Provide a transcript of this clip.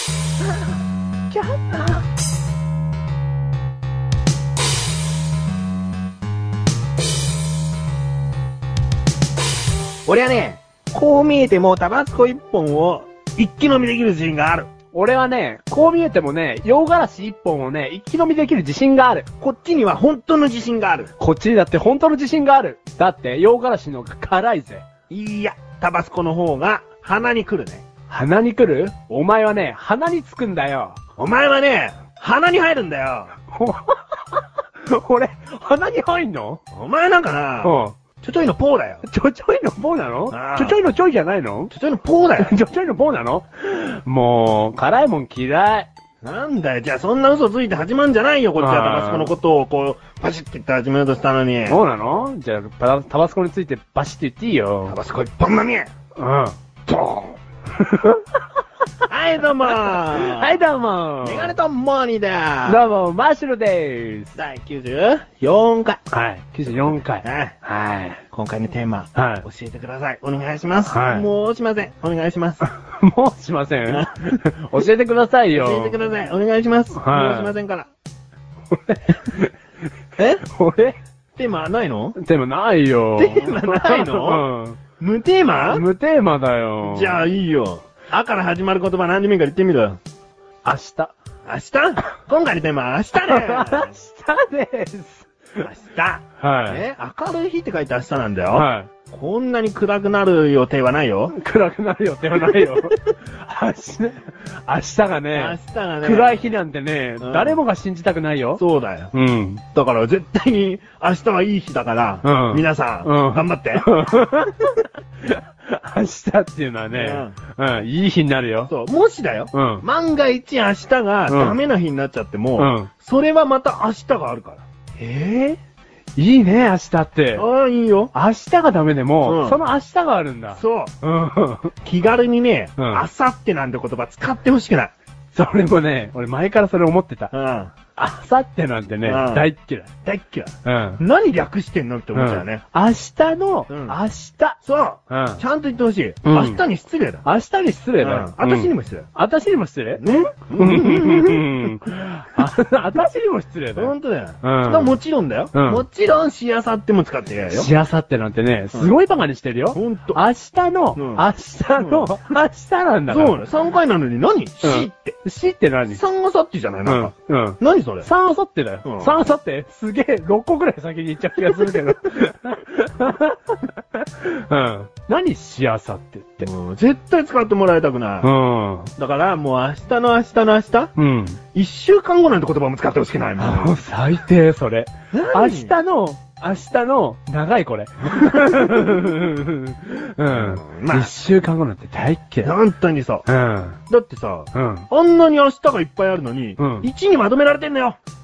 俺はね、こう見えてもタバスコ一本を一気飲みできる自信がある。俺はね、こう見えてもね、洋辛子一本をね、一気飲みできる自信がある。こっちには本当の自信がある。こっちだって本当の自信がある。だって、洋辛子の方が辛いぜ。いや、タバスコの方が鼻に来るね。鼻に来るお前はね、鼻につくんだよ。お前はね、鼻に入るんだよ。 俺、鼻に入んのお前なんかな、うちょちょいのポーだよ。ん。ちょちょいの棒なのああちょちょいのちょいじゃないのちょちょいのポーだよ 。ちょちょいの棒なのもう、辛いもん嫌い。なんだよ、じゃあそんな嘘ついて始まんじゃないよ、こっちはあータバスコのことをこう、パシッて言って始めようとしたのに。そうなのじゃあパ、タバスコについてバシって言っていいタよ。バスコ一本飲みうん。は、ドーンはい、どうもはい どうもメガネとモーニーだどうも、マッシュルでーす。第94回。はい。94回。はいはい。今回のテーマ、はい教えてください。お願いします。はいもうしません。お願いします。 もうしませ ん。教えてくださいよ。教えてください。お願いします。はいもうしませんから。 え俺テーマないのテーマないよ。テーマないの無テーうマん。無テーマだよ。じゃあ、いいよ。あから始まる言葉何でもいいから言ってみろ。明日。明 日今回のテーマは明日明です。日です。明日。はい。え明るい日って書いて明日なんだよ。はこんなに暗くなる予定はないよ。い。暗くなる予定はないよ。明日、明日が明ね、日がね。暗いい。日なんてね、うん誰もが信じたくないよ。そうだよ。 うん。だから絶対に明日はいい日だから、うん皆さん、うん頑 張って。明日っていうのはね、うん、いい日になるよ。そう、もしだよ。うん。万が一明日がダメな日になっちゃっても、うんそれはまた明日があるから。ええいいね、明日って。ああ、いいよ。明日がダメでも、うんその明日があるんだ。そう。うん。 気軽にね、うん明後日なんて言葉使ってほしくない。それもね、俺前からそれ思ってたう。ん。あさってなんてね、うん大っ嫌い。大っ嫌い。うん。何略してんのって思っちゃうね。うん明日の、うん明日。そう。うん。ちゃんと言ってほしい。ん明日に失礼だ。明日に失う礼だんよ。。私にも。も失礼。私にも失礼ね うん。あ私にも失礼だよほ。んとだうんよ。だからもちろんだよ。うんもちろん、しあさっても使ってないよ。しあさってなんてね、すごいバカにしてるよ。ほんと。明日の、うん明日の、明日なんだから。そうね。3回なのに何しって。死って何3あさってじゃないうなんかん。。うん。何それ3あさってだよ。うん3あさってすげえ、6個ぐらい先に行っちゃう気がするけど。 うん。 何しあさってって。うん絶対使ってもらいたくない。うん。うだから、もう明日の明日の明日ん。一週間後なんて言葉も使ってほしくないも。あもうん最低、それ。 明何日の、明日の、長いこれ。 うん。まあ一週間後なんて大っ嫌い。本当にさ。うん。だってさ、うん。あんなに明日がいっぱいあるのに、うん1にまとめられてんのよ。